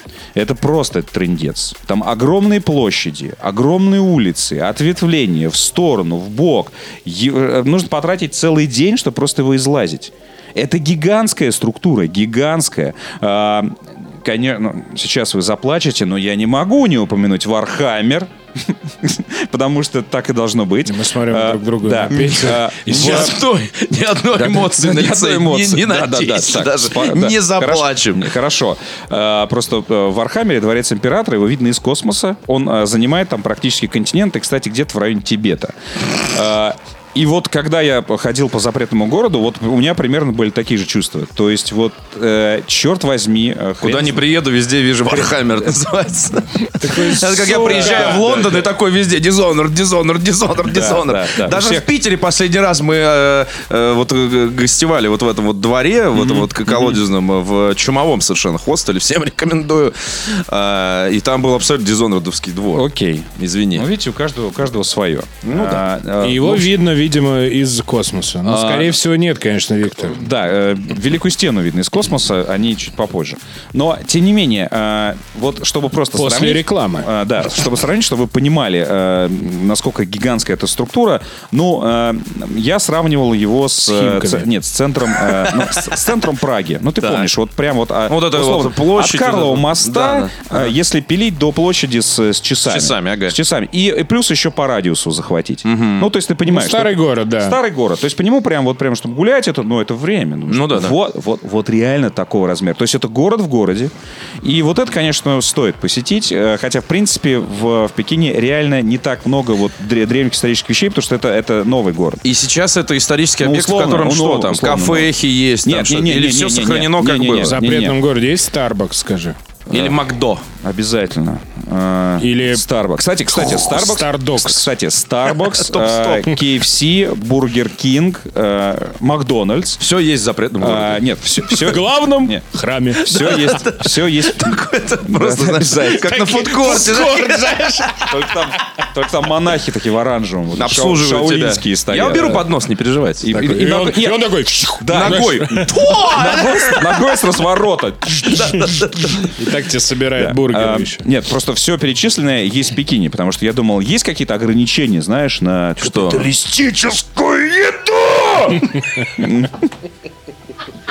это просто трендец. Там огромные площади, огромные улицы, ответвления в сторону, в бок. Е- э, Нужно потратить целый день, чтобы просто его излазить. Это гигантская структура, гигантская. А, Конечно, ну, сейчас вы заплачете, но я не могу не упомянуть Вархаммер, потому что так и должно быть. Мы смотрим А, друг другу да. на Петю. А, И в- Ни одной, ни одной эмоции на ни лице. одной Не эмоции. не Да, да, да. надейся Так, даже. спа- да. Не Хорошо. заплачем. Хорошо. Э, Просто э, в Архамере дворец императора, его видно из космоса. Он э, занимает там практически континент, и, кстати, где-то в районе Тибета. Э, И вот когда я ходил по запретному городу, вот у меня примерно были такие же чувства. То есть вот, э, черт возьми... э, хрен Куда не знает. приеду, везде вижу Вархаммер называется. Это как я сука. приезжаю в Да, Лондон и такой везде Дизонор, Дизонор, Дизонор, Дизонор. да, да. У Даже в всех- Питере последний раз мы э, э, вот э, гостевали вот в этом вот дворе, вот вот к- колодезном, э, в чумовом совершенно хостеле. Всем рекомендую. А, И там был абсолютно Дизонордовский двор. Окей. Извини. Ну, видите, у каждого, у каждого свое. Ну А, да. И его видно, видимо, из космоса. Но, скорее всего, нет, конечно, Виктор. Да, э, Великую Стену видно из космоса, они чуть попозже. Но, тем не менее, э, вот чтобы просто После сравнить- рекламы. Э, да, чтобы сравнить, чтобы вы понимали, э, насколько гигантская эта структура. Ну, э, я сравнивал его с... э, Химками. ц- нет, с центром... э, ну, с, с центром Праги. Ну, ты помнишь, вот прям вот... а, Вот это вот условно, площадь, От Карлова вот это- моста, да, да. э, если пилить до площади с, с часами. С часами, ага. С часами. И, и плюс еще по радиусу захватить. Ну, то есть ты понимаешь... что- Старый город, да. Старый город. То есть по нему прям вот прям, чтобы гулять, это, ну, это время. Ну да, да. Вот, вот, вот реально такого размера. То есть это город в городе. И вот это, конечно, стоит посетить. Э, Хотя, в принципе, в, в Пекине реально не так много вот дре- древних исторических вещей, потому что это, это новый город. И сейчас это исторический Ну, объект, в условно, котором ну, что условно, там? условно, ну. Кафехи есть, там Нет, что-то? не, не, или не, все не, не, сохранено, не, как не, э, не, В было? запретном городе есть Starbucks, скажи? Или Макдо. Обязательно. Э, Или- Starbucks. Кстати, кстати, Starbucks. Stardogs. Кстати, Starbucks, э, KFC, Burger King, э, Макдональдс. Все есть в запретном городе. Э, Нет, все, все, главном Нет. храме. все есть, все есть. Просто, знаешь, обязательно. как на фудкорте. да? Только там, только там монахи такие в оранжевом. вот, Обслуживают шау- тебя. шаулинские стоят. Я уберу поднос, не переживайте. И, и- и И он, ногой- и он нет, такой... да, ногой. Ногой с- Ногой с разворота. И так тебе собирает А, бургер еще. Нет, просто все перечисленное есть в Пекине, потому что я думал, есть какие-то ограничения, знаешь, на что? Капиталистическую еду!